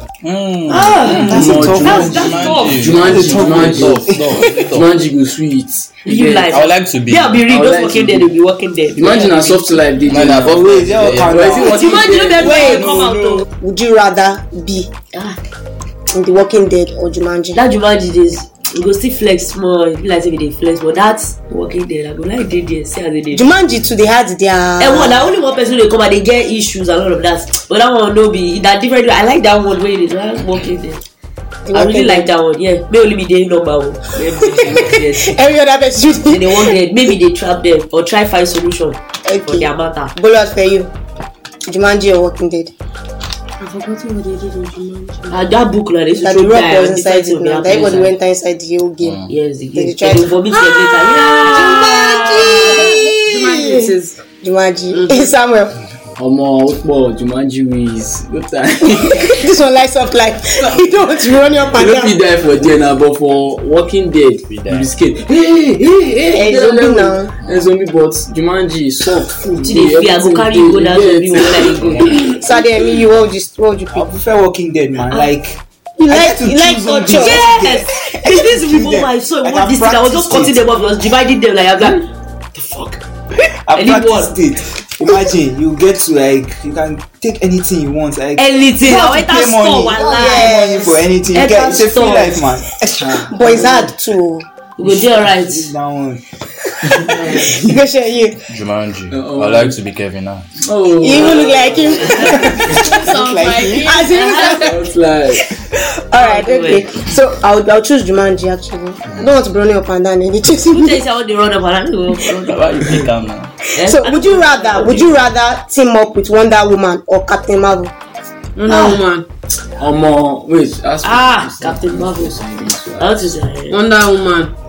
Mm. That's a tough Ah, that's one. that's tough Jumanji, Tough, Jumanji, tough, tough. Jumanji go sweet. You Yeah. like- I would like to be. yeah be real I just like to working there be- dey be working there Imagine a soft life they do. Man, I've always. Yeah, yeah, calm But is down. it what imagine you if get? everybody come out no, o Would you rather be Ah, in The Walking Dead or Jumanji? that Jumanji days you go still flex small you be like say we dey flex but that working there I go like dey there see as they dey Jumanji too, they had their. and one na only one person dey come and dey get issues and all of that but that one no be na different way i like that one wey dey do i work in there The i Walking really like Dead. that one yeah may only be dey number one May only be dey work there. Every other person. then they work there maybe dey trap them or try find solution for okay. their matter Bolo, as for you, Jumanji or Walking Dead? I forgot what they did in Jumanji. na that book na they used to That the throw rock guy was and inside it different thing dey now. That happen everybody inside went inside the whole game. yes the Then they game tried Ah! they to- dey vomit them later yeah Jumanji it is. Jumanji. Samuel. Omo, Okpo, Jumanji wins. Good time. This one lights up like you don't want to run your you no pants. fit die for there na but for walking dead We you die. be scared hey hey hey Eh, zombie now. eh zombie but jumanji soft food see the fear go carry you go that zombie world like go Sade, me, you, what would you, what would you I pick? prefer Walking Dead, man. Like, You I like, get to you like choose on torture. this. yes this this Kill people them. my son I want can this thing i was just practice cutting it. them off i was dividing them like i was like the fuck I've Anyone. practiced it. Imagine you get to like you can take anything you want. Like anything You i have went to pay out store money. Oh, wala pay money Yes. for anything. You Enter get, it's a free store. life, man. But it's hard to we go dey alright that one. negotiate you. Jumanji. Uh-oh. I would like to be Kevin now. You Oh, even look like him. Sounds like like it. it. As if- soft life Alright, do okay. it. So I'll, I'll choose Jumanji actually. I don't want to run your pants down and chase who me. tell you say i wan dey run up and i no dey run up Why you pick him now? eh So would you rather would you rather team up with Wonder Woman or Captain Marvel? Wonder Woman. omo wait ask ah captain marvel i omo want to say eh, Wonder Woman.